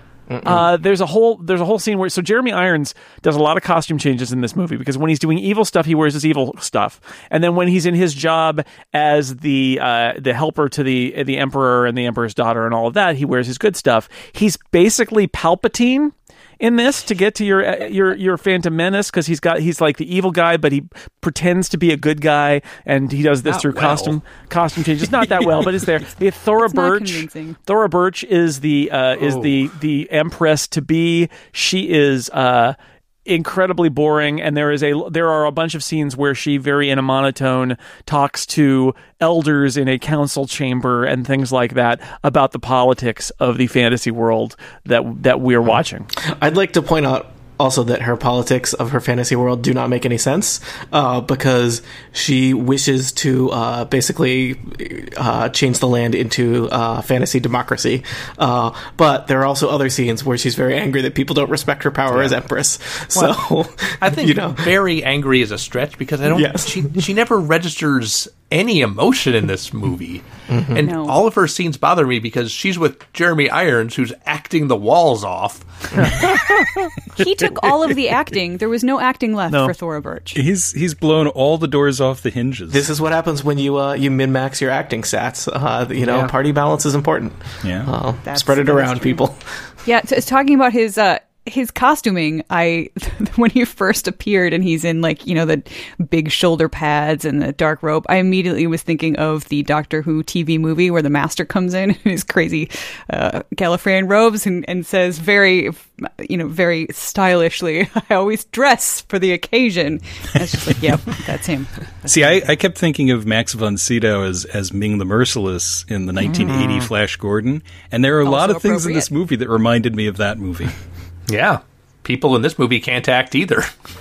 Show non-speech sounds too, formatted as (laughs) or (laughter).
Uh, there's a whole there's a whole scene where so Jeremy Irons does a lot of costume changes in this movie because when he's doing evil stuff he wears his evil stuff and then when he's in his job as the uh, the helper to the the emperor and the emperor's daughter and all of that he wears his good stuff he's basically Palpatine in this to get to your uh, your your Phantom Menace because he's got he's like the evil guy but he pretends to be a good guy and he does this through costume costume changes not (laughs) that well but it's there the Thora not Birch convincing. Thora Birch is the uh, is the the empress to be. She is uh, incredibly boring, and there is a there are a bunch of scenes where she very in a monotone talks to elders in a council chamber and things like that about the politics of the fantasy world that that we're watching. I'd like to point out also that her politics of her fantasy world do not make any sense uh, because she wishes to uh, basically uh, change the land into uh, fantasy democracy. Uh, but there are also other scenes where she's very angry that people don't respect her power as empress. so I (laughs) think you know. very angry is a stretch because I don't. Yes. She she never registers any emotion in this movie, Mm-hmm. and No. all of her scenes bother me because she's with Jeremy Irons, who's acting the walls off. He took all of the acting. There was no acting left No. for Thora Birch. He's he's blown all the doors off the hinges. This is what happens when you uh, you min max your acting stats. Uh, you know, Yeah. party balance is important. Yeah. Uh, That's- spread it that is around, true. people. Yeah, t- talking about his uh his costuming, I (laughs) when he first appeared and he's in like, you know, the big shoulder pads and the dark robe, I immediately was thinking of the Doctor Who TV movie where the master comes in (laughs) in his crazy uh Gallifreyan robes and, and says very you know, very stylishly, (laughs) I always dress for the occasion. And it's just like, yep, (laughs) that's him. See, I, I kept thinking of Max von Sydow as, as Ming the Merciless in the 1980 Flash Gordon, and there are a lot Also of things in this appropriate. movie that reminded me of that movie. Yeah, people in this movie can't act either.